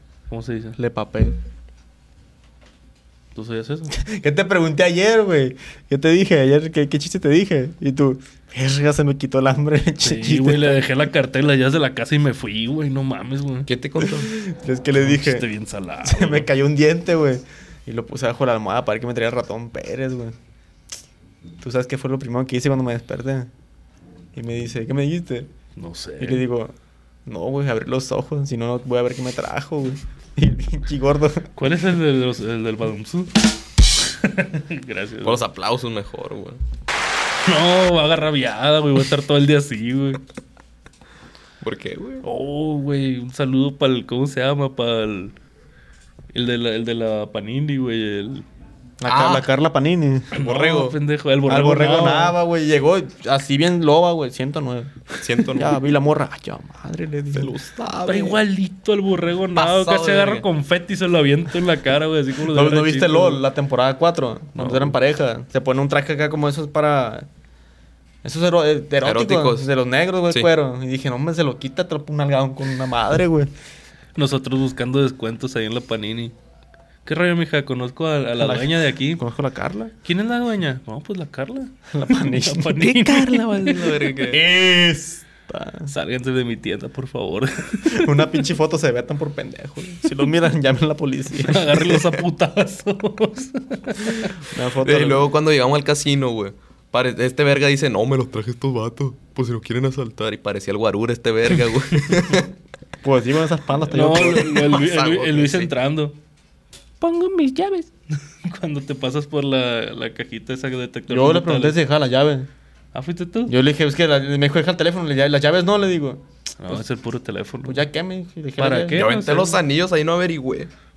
¿Cómo se dice? Le papel. ¿Tú sabías eso? ¿Qué te pregunté ayer, güey? ¿Qué te dije ayer? ¿Qué, qué chiste te dije? Y tú, verga, se me quitó el hambre. Sí, güey, le dejé la cartela ya de la casa y me fui, güey. No mames, güey. ¿Qué te contó? Es que le dije, Estoy bien salado. se güey. me cayó un diente, güey. Y lo puse bajo la almohada para ver que me traía el ratón Pérez, güey. ¿Tú sabes qué fue lo primero que hice cuando me desperté? Y me dice, ¿qué me dijiste? No sé. Y le digo, no, güey, abrí los ojos, si no, no voy a ver qué me trajo, güey. Y el pinche gordo, ¿Cuál es el, de los- el del Badumsu? Gracias. Por los aplausos mejor, güey. No, va agarrabiada, güey. Voy a estar todo el día así, güey. ¿Por qué, güey? Oh, güey. Un saludo para el. ¿Cómo se llama? Para el. El de la, el de la Panini, güey. El. la, Car- Ah. la Carla Panini. El borrego. pendejo. El borrego. Al borrego Nava. nada, güey. Llegó así bien loba, güey, 109. Siento, Ya no. vi la morra. Ay, ya madre, le dije. Se lo sabe. Está igualito al borrego nada. Pasado Casi de agarra verga. confeti y se lo aviento en la cara, güey. Así como lo ¿No, de no viste Rachito, LOL, güey. la temporada 4? Cuando No. eran pareja. Se pone un traje acá como esos para... Esos ero- eh, eróticos, Eróticos. de los negros, güey, Sí. cuero. Y dije, no, hombre, se lo quita, te lo pone un algodón con una madre, güey. Nosotros buscando descuentos ahí en la Panini. ¿Qué rollo, mija? Conozco a, a la La- dueña de aquí. Conozco a la Carla. ¿Quién es la dueña? No, pues la Carla. La Panini. La Panini. Carla, vale, la verga que- Esta. Sálganse de mi tienda, por favor. Una pinche foto se vetan por pendejos. Si los miran, llamen a la policía. Agárrenlos a putazos. Una foto. Y luego cuando llegamos al casino, güey. pare- Este verga dice, no, me los traje estos vatos. Por si nos quieren asaltar. Y parecía el guarura este verga, güey. Pues sí, con esas pandas. te No, digo el, pues, el- que- el- el- Pasa, güey, el Luis sí. entrando. Pongo mis llaves. Cuando te pasas por la, la cajita esa que detector. Yo de le pregunté metales. si dejaba la llave. ¿Ah, fuiste tú? Yo le dije, es que la- me dijo, deja el teléfono. Le dije, las llaves no, le digo. no, es el puro teléfono. Pues ya qué, me dije, dejé ¿Para la llave. qué? Yo no aventé sé. los anillos, ahí no averigüé.